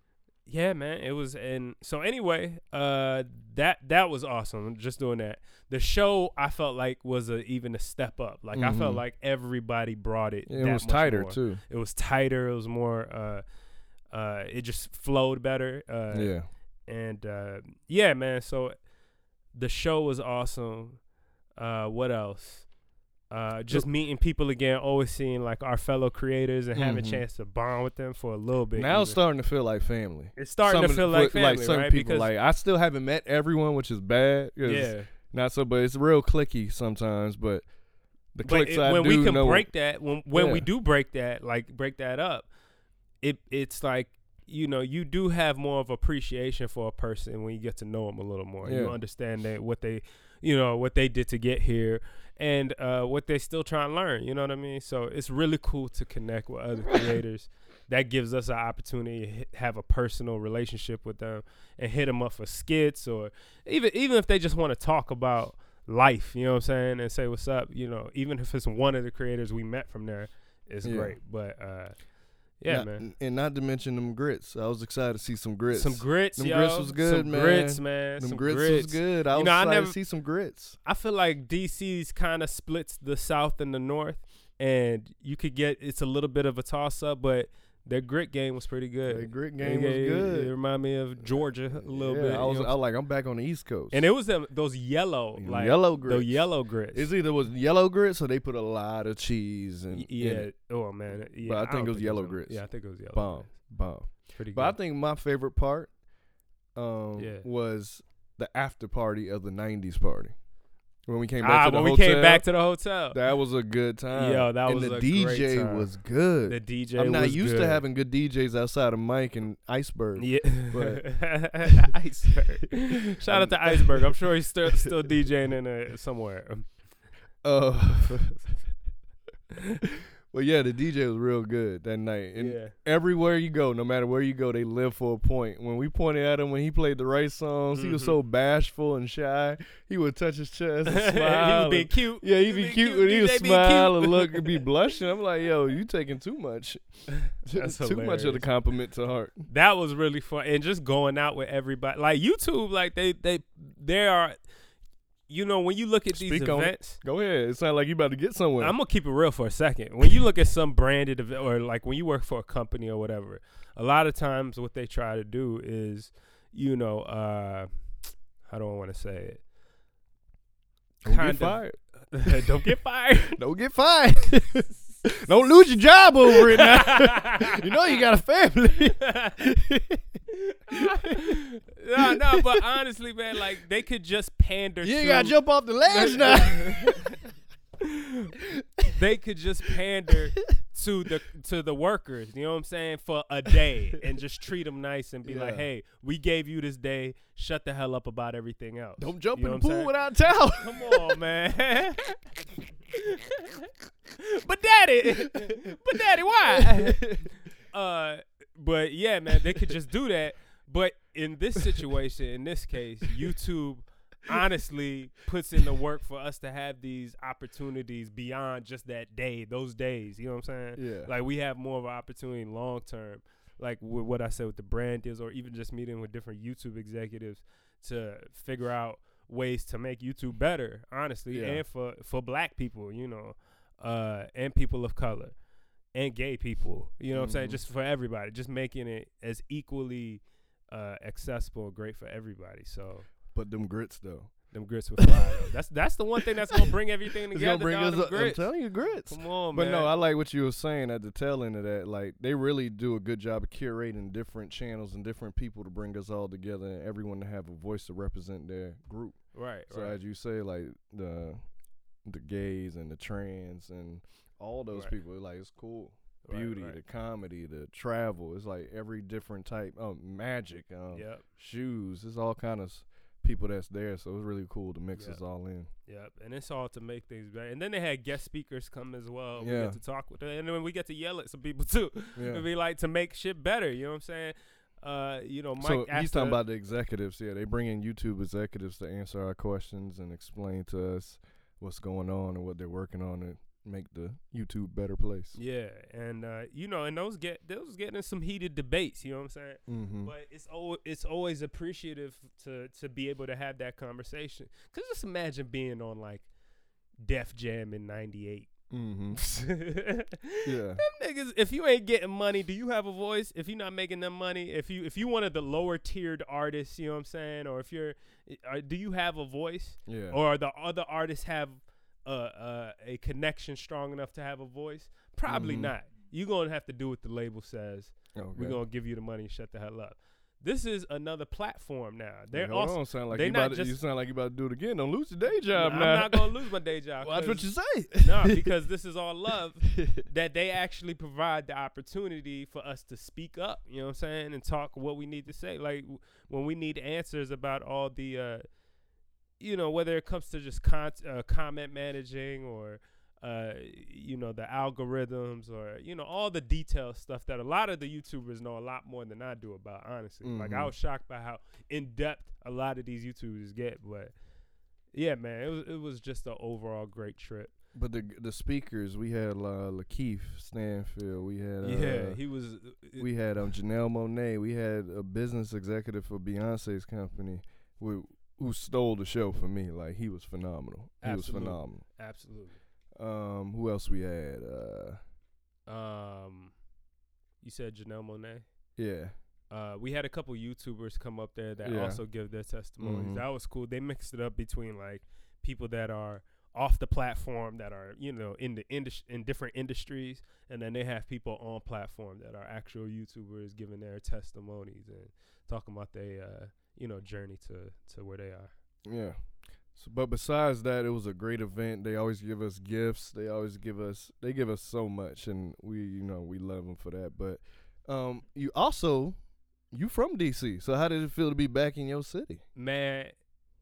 yeah, man, it was. And so anyway, uh, that that was awesome. Just doing that. The show I felt like was a, even a step up. Like I felt Mhm. like everybody brought it. It that was much tighter more. too. It was tighter. It was more. Uh, uh, it just flowed better. Uh, yeah. and uh, yeah, man. So the show was awesome. Uh, what else? Uh, just meeting people again, always seeing like our fellow creators and having a Mhm. chance to bond with them for a little bit. Now even. it's starting to feel like family. it's starting Some to of the- feel like what- family, some right? people because like I still haven't met everyone, which is bad. 'cause yeah, Not so, but it's real clicky sometimes. But the but clicks it- I when do we can know break that, when when we Yeah. do break that, like break that up, it it's like you know you do have more of appreciation for a person when you get to know them a little more. You Yeah. understand that what they, you know, what they did to get here, and uh, what they still trying to learn. You know what I mean? So it's really cool to connect with other creators. That gives us an opportunity to hit- have a personal relationship with them and hit them up for skits or even even if they just want to talk about life, you know what I'm saying, and say what's up, you know, even if it's one of the creators we met from there, it's Yeah. great. But uh yeah, Not- man. and not to mention them grits. I was excited to see some grits. Some grits, Them yo. grits was good, some man. Grits, man. Them some grits, grits, was good. I You was know, I excited never- to see some grits. I feel like DC's kind of splits the South and the North, and you could get it's a little bit of a toss up, but their grit game was pretty good. The grit It- game was it- good. It, reminded me of Georgia a little yeah, bit. I you was, know? I was like, I'm back on the East Coast. and it was them, those yellow, like Yellow the grits. yellow grits. it's either was yellow grits or they put a lot of cheese and Y- in Yeah. it. Oh man. Yeah, But I think don't it was yellow on- grits. Yeah, I think it was yellow. bomb, grits. bomb. Pretty good. But I think my favorite part, um, Yeah. was the after party of the '90s party when we came back ah, to the when we hotel. came back to the hotel, that was a good time. Yo, that and was the a DJ great time. was good. the DJ. I'm not was used to good. having good DJs outside of Mike and Iceberg. Yeah. but- iceberg. Shout out to Iceberg. I'm sure he's still still DJing in uh, somewhere. Uh, well, yeah, the DJ was real good that night. And Yeah. everywhere you go, no matter where you go, they live for a point. When we pointed at him when he played the right songs, he was Mhm. so bashful and shy. He would touch his chest He and smile. was being and- cute. yeah, he'd be being cute, and he would DJ being smile cute. and look and be blushing. I'm like, yo, you taking too much, That's too much of the hilarious. compliment to heart. that was really fun and just going out with everybody like YouTube like they they they are you know when you look at these Speak on it. events Go ahead. It sounds like you about to get somewhere. I'm gonna keep it real for a second. When you look at some branded ev- or like when you work for a company or whatever, a lot of times what they try to do is, you know, uh, how do I want to say it? Don't kind get of- fired. Don't get fired. Don't get fired. Don't lose your job over it now. you know you got a family. no, no, but honestly, man, like they could just pander. You to, ain't gotta jump off the ledge now. they could just pander to the to the workers, you know what I'm saying, for a day and just treat them nice and be like, Yeah. "Hey, we gave you this day. Shut the hell up about everything else. Don't jump You know in what the I'm pool saying? without towel. Come on, man. but daddy, but daddy, why? uh, but yeah, man, they could just do that. But in this situation, in this case, YouTube honestly puts in the work for us to have these opportunities beyond just that day, those days. You know what I'm saying? Yeah. Like we have more of an opportunity long term. Like with what I said with the brand deals, or even just meeting with different YouTube executives to figure out ways to make YouTube better, honestly, Yeah. and for for black people, you know, uh, and people of color and gay people. You know what I'm saying? Mm-hmm. Just for everybody, just making it as equally uh, accessible, and great for everybody. So but them grits though. them grits with fire. though. that's that's the one thing that's gonna bring everything It's together. gonna bring dog, us them up. I'm grits. telling you, grits. Come on, But man. no, I like what you were saying at the tail end of that. Like they really do a good job of curating different channels and different people to bring us all together and everyone to have a voice to represent their group. right, So right. as you say, like the the gays and the trans and all those Right. people, like it's cool. Right, Beauty, right. the comedy, the travel. It's like every different type. Um, magic. Um, Yep, shoes. It's all kind of s- people that's there. So it's really cool to mix Yeah. us all in. yep, and it's all to make things better. And then they had guest speakers come as well. We Yeah. get to talk with them, and then we get to yell at some people too. Yeah. It'd be like to make shit better. You know what I'm saying? Uh, you know, Mike. so he's asked talking the- about the executives. Yeah, they bring in YouTube executives to answer our questions and explain to us what's going on and what they're working on and make the YouTube better place. Yeah, and uh, you know, and those get those getting some heated debates. You know what I'm saying? Mm-hmm. But it's always it's always appreciative to to be able to have that conversation. Cause just imagine being on like Def Jam in '98. Mm-hmm. yeah. Yeah. Them niggas, if you ain't getting money, do you have a voice? If you're not making them money, if you if you one of the lower tiered artists, you know what I'm saying, or if you're, uh, do you have a voice? Yeah. Or the other artists have a a, a connection strong enough to have a voice? Probably not. You're gonna have to do what the label says. Mm-hmm. Okay. We're gonna give you the money and shut the hell up. This is another platform now. Hey, They're hold also on, sound like they you, not about to, just- you sound like you about to do it again. Don't lose your day job I'm now. not gonna lose my day job. Watch what 'cause- you say. no, because this is all love that they actually provide the opportunity for us to speak up, you know what I'm saying, and talk what we need to say. Like w- when we need answers about all the, uh, you know, whether it comes to just con- uh, comment managing or, uh, you know, the algorithms or, you know, all the detail stuff that a lot of the YouTubers know a lot more than I do about, honestly. Like Mm-hmm. I was shocked by how in depth a lot of these YouTubers get, but. Yeah, man, it was it was just an overall great trip. But the the speakers we had uh, Lakeith Stanfield, we had uh, Yeah, he was. we had um, Janelle Monet, we had a business executive for Beyonce's company, who who stole the show for me. Like he was phenomenal. He Absolutely. was phenomenal. absolutely. Um, who else we had? Uh, Um, you said Janelle Monet. yeah, Uh, we had a couple YouTubers come up there that Yeah. also give their testimonies. Mhm. That was cool. They mixed it up between like people that are off the platform that are you know in the indus- in different industries, and then they have people on platform that are actual YouTubers giving their testimonies and talking about their uh, you know journey to to where they are. yeah. So, but besides that, it was a great event. They always give us gifts. They always give us. They give us so much, and we, you know, we love them for that. But um, you also, you from DC, so how did it feel to be back in your city? Man,